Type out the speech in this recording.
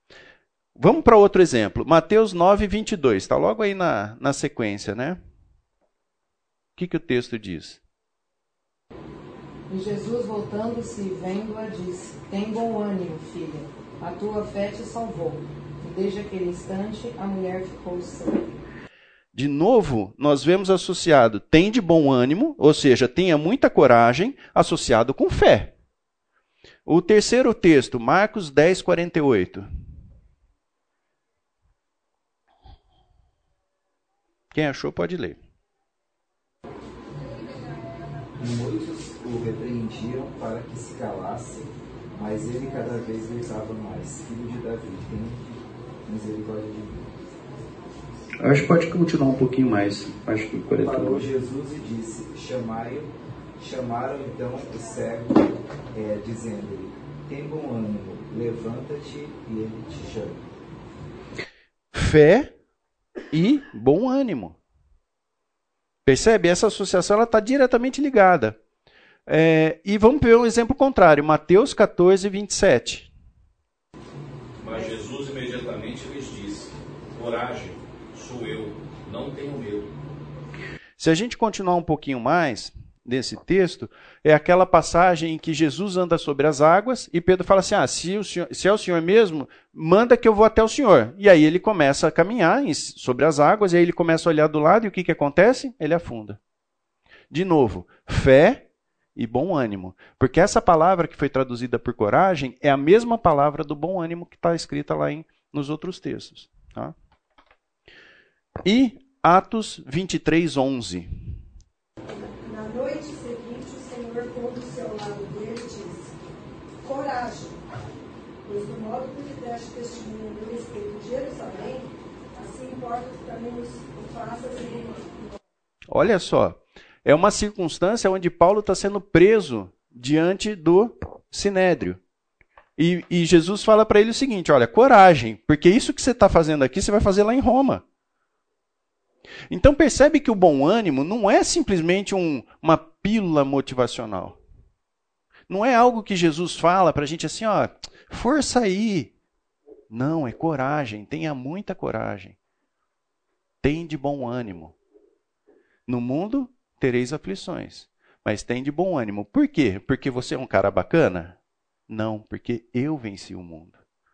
Vamos para outro exemplo. Mateus 9, 22. Está logo aí na, na sequência, né? O que, que o texto diz? E Jesus, voltando-se e vendo-a, disse: Tem bom ânimo, filha. A tua fé te salvou. E desde aquele instante a mulher ficou sã. De novo, nós vemos associado tem de bom ânimo, ou seja, tenha muita coragem, associado com fé. O terceiro texto, Marcos 10, 48. Quem achou pode ler. Muitos o repreendiam para que se calasse, mas ele cada vez gritava mais: Filho de Davi, tem misericórdia de mim. Acho que pode continuar um pouquinho mais. Acho que 40 Falou Jesus e disse: Chamai-o. Chamaram então o cego, é, dizendo-lhe: Tem bom ânimo, levanta-te e ele te chama. Fé e bom ânimo. Percebe? Essa associação está diretamente ligada. É, e vamos ver um exemplo contrário, Mateus 14, 27. Mas Jesus imediatamente lhes disse: Coragem, não tenho medo. Se a gente continuar um pouquinho mais, desse texto é aquela passagem em que Jesus anda sobre as águas e Pedro fala assim: Ah, se, senhor, se é o Senhor mesmo, manda que eu vou até o Senhor. E aí ele começa a caminhar sobre as águas, e aí ele começa a olhar do lado, e o que, que acontece? Ele afunda. De novo, fé e bom ânimo. Porque essa palavra que foi traduzida por coragem é a mesma palavra do bom ânimo que está escrita lá em, nos outros textos. Tá? E Atos 23, 11. pois do modo que lhe deste testemunho no respeito de Jerusalém, assim importa que também o faças em Olha só, é uma circunstância onde Paulo está sendo preso diante do sinédrio. E, e Jesus fala para ele o seguinte: olha, coragem, porque isso que você está fazendo aqui, você vai fazer lá em Roma. Então percebe que o bom ânimo não é simplesmente um, uma pílula motivacional. Não é algo que Jesus fala para a gente assim, ó, força aí. Não, é coragem, tenha muita coragem. Tem de bom ânimo. No mundo tereis aflições, mas tem de bom ânimo. Por quê? Porque você é um cara bacana? Não, porque eu venci o mundo.